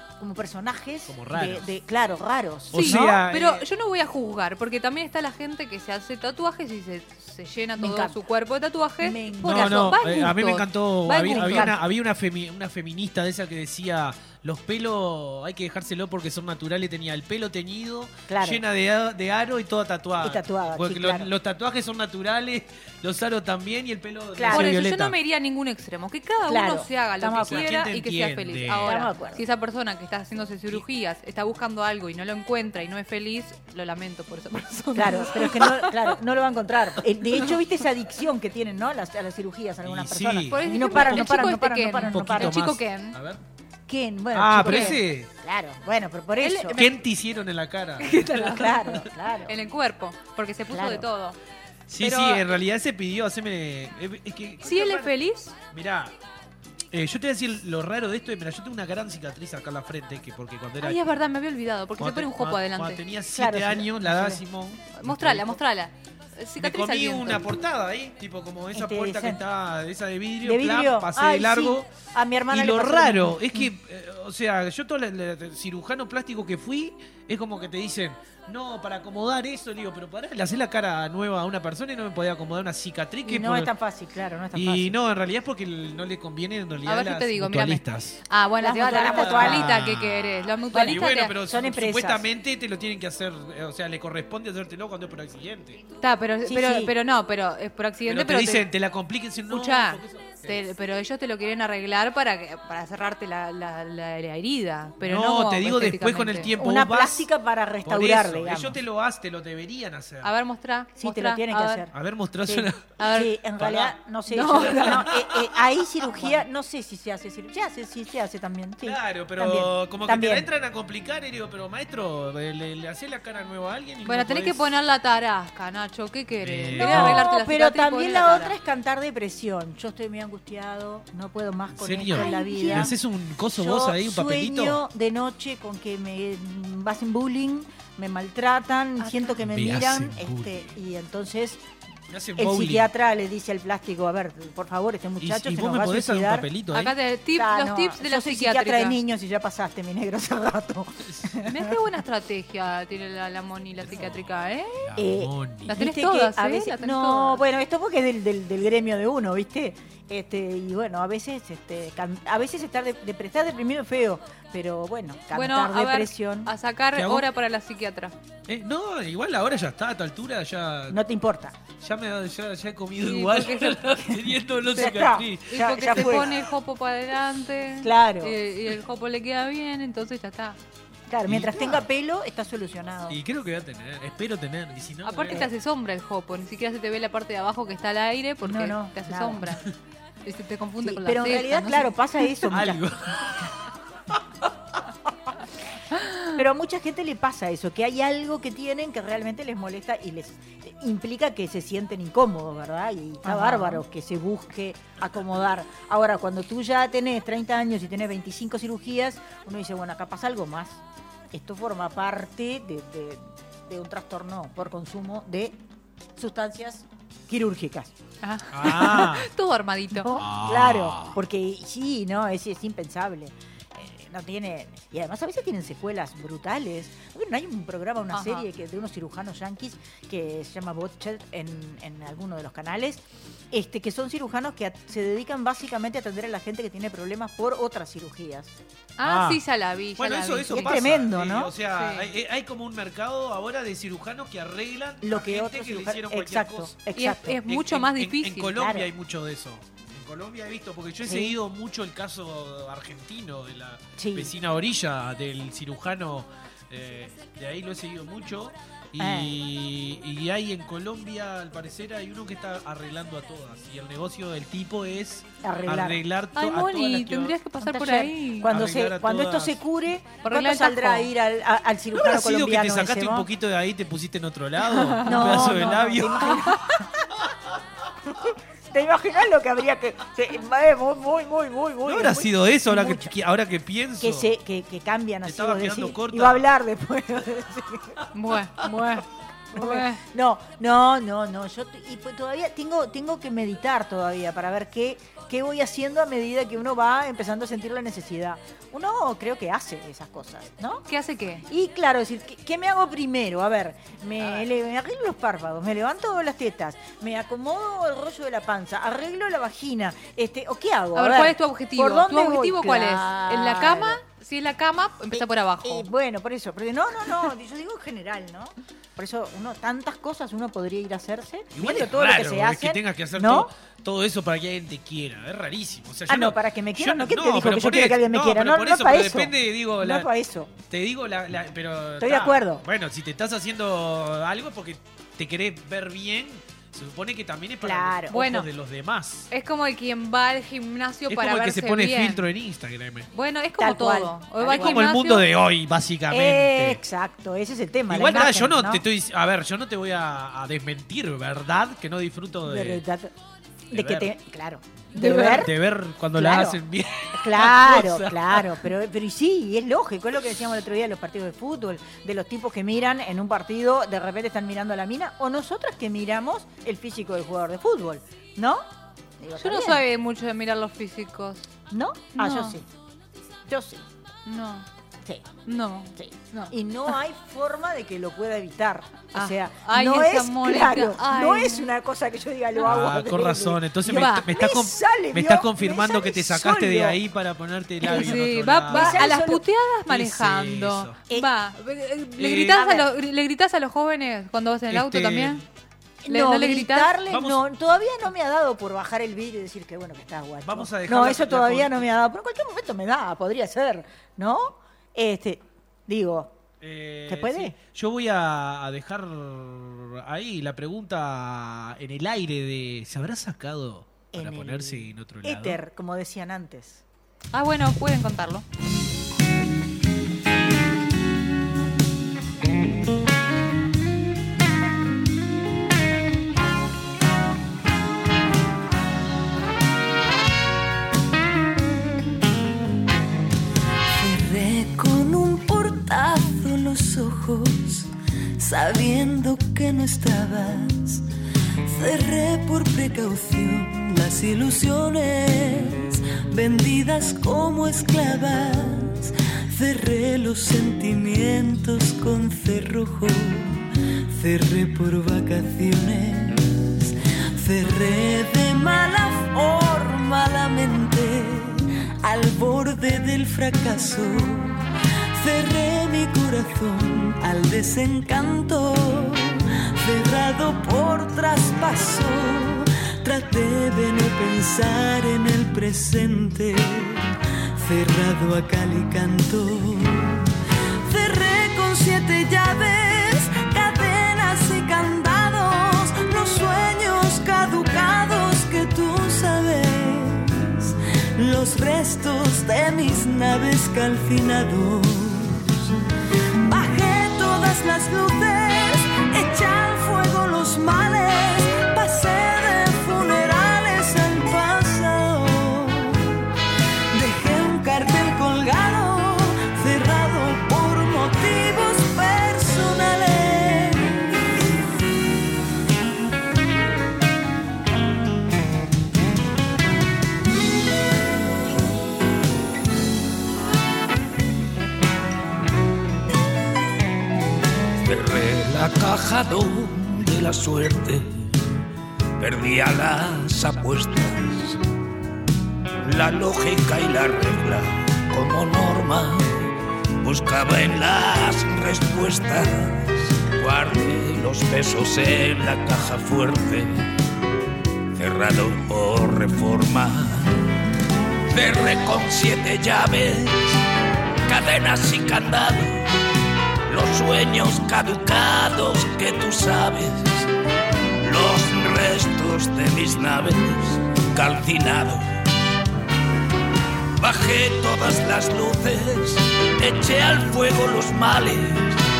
como personajes Como de- raros. De, claro raros O sea, eh, ¿no? Pero yo no voy a juzgar, porque también está la gente que se hace tatuajes y se, se llena Me todo encanta. su cuerpo de tatuajes. Me Por no, eso, no, va al eh, a mí me gusto. encantó. Va al Había, gusto. había una, había una, femi- una feminista de esa que decía: los pelos hay que dejárselo porque son naturales. Tenía el pelo teñido, Claro. llena de, a- de aro y toda tatuada. Y tatuada, Porque Ah, sí, lo- claro. los tatuajes son naturales, los aros también y el pelo. no Claro. sé, Por eso violeta. yo no me iría a ningún extremo. Que cada Claro, uno se haga lo estamos que de acuerdo. quiera ¿Quién te y que sea entiende? feliz. Estamos de Ahora, acuerdo. si esa persona que está haciéndose cirugías está buscando algo y no lo encuentra y no es feliz, lo lamento por esa persona. Claro, pero es que no, claro, no lo va a encontrar. Eh, De hecho, viste esa adicción que tienen, ¿no? Las- a las cirugías algunas Y sí. personas. Por Y ejemplo, no paran, el no paran, chico no este paran, no Ken. paran, no Un paran. El poquito chico más. Ken. A ver. Ken, bueno, Ah, chico pero Ken. ese. Claro, bueno, pero por eso. ¿Qué te hicieron en la cara? Claro, claro. En el cuerpo, porque se puso Claro. de todo. Sí, Pero- sí, en realidad se pidió, haceme. eh, es que- Si él es feliz, Mirá, eh, yo te voy a decir lo raro de esto. Mira, yo tengo una gran cicatriz acá en la frente, que porque cuando era. ay, es verdad, me había olvidado, porque se cuando- pone un jopo cuando- Cuando adelante. tenía 7 Claro, años, sí, la edad de sí. Simón. Mostrala, mostrala. Me Cicatriz al comí viento. una portada ahí, tipo como esa Este, puerta que decente. está, esa de vidrio, de plan, vidrio. pasé Ay, de sí. largo. A mi hermana Y le lo pasó raro mismo. es que, eh, o sea, yo todo el- el cirujano plástico que fui, es como que te dicen, no, para acomodar eso, le digo, pero pará, le hacés la cara nueva a una persona y no me podía acomodar una cicatriz. Y Que no por- es tan fácil, claro, no es tan y fácil. no, en realidad es porque no le conviene en realidad A ver, yo las te digo, mírame. mutualistas. Ah, bueno, Las te va a dar la mutualistas. mutualita que querés. La Y mutualista bueno, te- pero son su- empresas. supuestamente te lo tienen que hacer, eh, o sea, le corresponde hacértelo cuando es por accidente. Está, pero, Sí, pero, sí. pero no, pero es por accidente, Pero te pero, dicen, te, la compliquen, dicen, no, Escuchá, porque eso- te- pero ellos te lo quieren arreglar para que- para cerrarte la, la- la- la herida. Pero no, No, te digo después con el estéticamente. tiempo. Una vos vas- plástica para Por restaurar, eso, digamos. Ellos te lo hacen, te lo deberían hacer. A ver, mostrá. Sí, te mostrá, lo tienen a que ver. hacer. A ver, mostrás Sí, una. A ver. sí, en Pará. realidad, no sé. No, yo creo que no. Eh, eh, ahí cirugía, no sé si se hace cirugía. Se hace, sí, se hace también. sí, Claro, pero también, como que también. te la entran a complicar y digo, pero maestro, le, le, le hacés la cara nueva a alguien y Bueno, no tenés podés- que poner la tarasca, Nacho. ¿Qué querés? Eh, ¿Querés No, arreglarte la pero cicatriz? también Ponle la tara. otra es cantar depresión. Yo estoy muy angustiado, no puedo más ¿En con serio? esto en la ¿Le vida. haces un coso Yo vos ahí, un papelito? sueño de noche con que me mm, hacen bullying, me maltratan, siento que me, Ah, Me miran. hacen Este, y entonces Me hacen el bowling. psiquiatra le dice al plástico, a ver, por favor, este Y, muchacho y se vos nos me va a podés hacer un suicidar. papelito ahí. Acá te tip- Ah, los no, tips de yo la soy psiquiátrica. de niños y ya pasaste, mi negro, hace rato. Mirá qué buena estrategia tiene la, la Moni, la psiquiátrica, ¿eh? eh, Moni. la tenés Viste que todas, a ¿eh? veces- La tenés no, todas. bueno, esto porque es del, del- del gremio de uno, ¿viste? Este, y bueno, a veces este, can- a veces estar de, de- estar deprimido es feo, pero bueno, cantar Bueno, a ver, depresión a ¿Qué sacar hago? hora para la psiquiatra. Eh, no, igual ahora ya está, a esta altura ya, no te importa. ya, me, ya, ya he comido Sí, igual. porque se- Teniendo no Ya está. cicatriz. Y Ya- porque ya se fue. pone el jopo para adelante. Claro. Y, y el jopo le queda bien, entonces ya está. Claro, Y mientras ya. tenga pelo, está solucionado. Y creo que voy a tener, espero tener. Y si no, eh. Aparte bueno. te hace sombra el jopo, ni siquiera se te ve la parte de abajo que está al aire porque No, no, te hace nada. sombra. Y se te Sí, confunde con la pero en ceja, realidad, no sé. claro, pasa eso. muchas- algo. pero a mucha gente le pasa eso, que hay algo que tienen que realmente les molesta y les eh, implica que se sienten incómodos, ¿verdad? Y está Ajá. bárbaro que se busque acomodar. Ahora, cuando tú ya tenés 30 años y tenés 25 cirugías, uno dice, bueno, acá pasa algo más. Esto forma parte de, de- de un trastorno por consumo de sustancias quirúrgicas. Ah. Todo armadito. No, Claro, porque sí, no, es, es impensable. Eh, No tiene. Y además a veces tienen secuelas brutales. Bueno, hay un programa, una Ajá. serie que, de unos cirujanos yanquis que se llama Botched en, en alguno de los canales. Este, que son cirujanos que at- se dedican básicamente a atender a la gente que tiene problemas por otras cirugías. Ah, sí, ya la vi. ya Bueno, la eso, vi. eso Es pasa, tremendo, eh, ¿no? o sea, Sí. hay, hay como un mercado ahora de cirujanos que arreglan Lo a que gente otros que le cirujanos- hicieron cualquier exacto, cosa. Y es- exacto. es En- mucho en- más en- En, difícil, Colombia claro. hay mucho de eso. En Colombia he visto, porque yo he Sí. seguido mucho el caso argentino de la Sí. vecina orilla del cirujano. eh, de ahí lo he seguido mucho. Y, Eh. y hay en Colombia, al parecer, hay uno que está arreglando a todas. Y el negocio del tipo es Arreglar. arreglar to- Ay, a todas Moni, las que va- tendrías que pasar Un por taller. ahí. Cuando, Arreglar se, a cuando esto todas. se cure, Arreglar ¿cuándo el saldrá tajo. a ir al, a- al ¿No cirujano habrá sido que colombiano? te sacaste ese, un vos? poquito de ahí y te pusiste en otro lado? un No, pedazo de no, labio. ¿Te imaginas lo que habría que.? se- eh, muy, muy, muy, muy, muy. ¿No habrá muy- sido eso ahora que, ahora que pienso? que, se, que, que cambian así. estabas vos quedando decís. corta. Iba a hablar después. Bueno, bueno. bueno. No, no, no, no. Yo t- y pues todavía tengo, tengo que meditar todavía para ver qué, qué voy haciendo a medida que uno va empezando a sentir la necesidad. Uno creo que hace esas cosas, ¿no? ¿Qué hace qué? Y claro, decir, ¿qué, qué me hago primero? A ver, me, le- me arreglo los párpados, me levanto las tetas, me acomodo el rollo de la panza, arreglo la vagina, este, ¿o qué hago? A ver, ¿cuál es tu objetivo? ¿Por dónde ¿Tu objetivo voy? cuál es? ¿En la Claro. cama? Si es la cama, empieza por abajo. Eh, bueno, por eso. Pero no, no, no. Yo digo en general, ¿no? Por eso, uno, tantas cosas uno podría ir a hacerse. Igual viendo es todo raro, lo que se es hace. que tengas que hacer ¿no? todo, todo eso para que alguien te quiera. Es rarísimo. O sea, yo Ah, no, para que me yo quieran, ¿no? ¿Quién te dijo pero que yo por quiero que eso- alguien me quiera? pero No, por no eso, para pero eso. Depende, digo, No la- para eso. Te digo, la, la- pero. Estoy de acuerdo. Bueno, si te estás haciendo algo es porque te querés ver bien, se supone que también es para Claro. los ojos Bueno. de los demás. Es como el quien va al gimnasio Es para como el que verse se pone bien. filtro en Instagram. Bueno, es como Tal todo. cual. Hoy Tal va al Es como el gimnasio- mundo de hoy, básicamente. Eh, exacto, ese es el tema. la Igual, nada, imagen, yo no, ¿no? te estoy. A ver, yo no te voy a, a desmentir, ¿verdad? Que no disfruto De, de. verdad, de que te. ver. Claro. de De ver. De ver cuando la Claro. hacen bien. Claro, cosa. claro, pero, pero y sí, es lógico, es lo que decíamos el otro día de los partidos de fútbol, de los tipos que miran en un partido, de repente están mirando a la mina, o nosotras que miramos el físico del jugador de fútbol, ¿no? Digo, Yo no está soy mucho de mirar los físicos. bien. ¿No? Ah, yo No. sí. Yo sí. No. Sí. No. Sí. No. Y no hay forma de que lo pueda evitar. O Ah. sea, Ay, no esa es Mónica. claro, Ay. no es una cosa que yo diga lo hago. Ah, con razón. Entonces me, Va. me estás Me con- sale, me vio, estás me confirmando sale que te sacaste de solo. ahí para ponerte el labio. en Sí, otro va, lado. va Me a sale las solo- ¿Qué puteadas es manejando. eso? Va. Eh, Le Eh, gritás, a a los, le gritás a los jóvenes cuando vas en el auto Este, también. ¿Le- no, no le gritás? gritarle, Vamos- no, todavía no me ha dado por bajar el vidrio y decir que bueno que estás guacho. Vamos a dejar no, la- eso la todavía con- no me ha dado, pero en cualquier momento me da, podría ser, ¿no? Este, digo, Eh, ¿Se puede? sí. Yo voy a, a dejar ahí la pregunta en el aire de ¿se habrá sacado para En el ponerse en otro lado? éter, como decían antes. Ah, bueno, pueden contarlo. Cerré con un portazo los ojos, sabiendo que no estabas. Cerré por precaución las ilusiones, vendidas como esclavas. Cerré los sentimientos con cerrojo, cerré por vacaciones. Cerré de mala forma la mente al borde del fracaso. Cerré mi corazón al desencanto, cerrado por traspaso. Traté de no pensar en el presente, cerrado a cal y canto. Cerré con siete llaves, cadenas y candados, los sueños caducados que tú sabes, los restos de mis naves calcinados. Bajé todas las luces, eché al fuego los males, pasé de funerales al pasado. Dejé un cartel colgado, cerrado por motivos personales. lado de la suerte, perdía las apuestas, la lógica y la regla como norma, buscaba en las respuestas, guardé los pesos en la caja fuerte, cerrado por reforma, cerré con siete llaves, cadenas y candados los sueños caducados que tú sabes, los restos de mis naves calcinados. Bajé todas las luces, eché al fuego los males,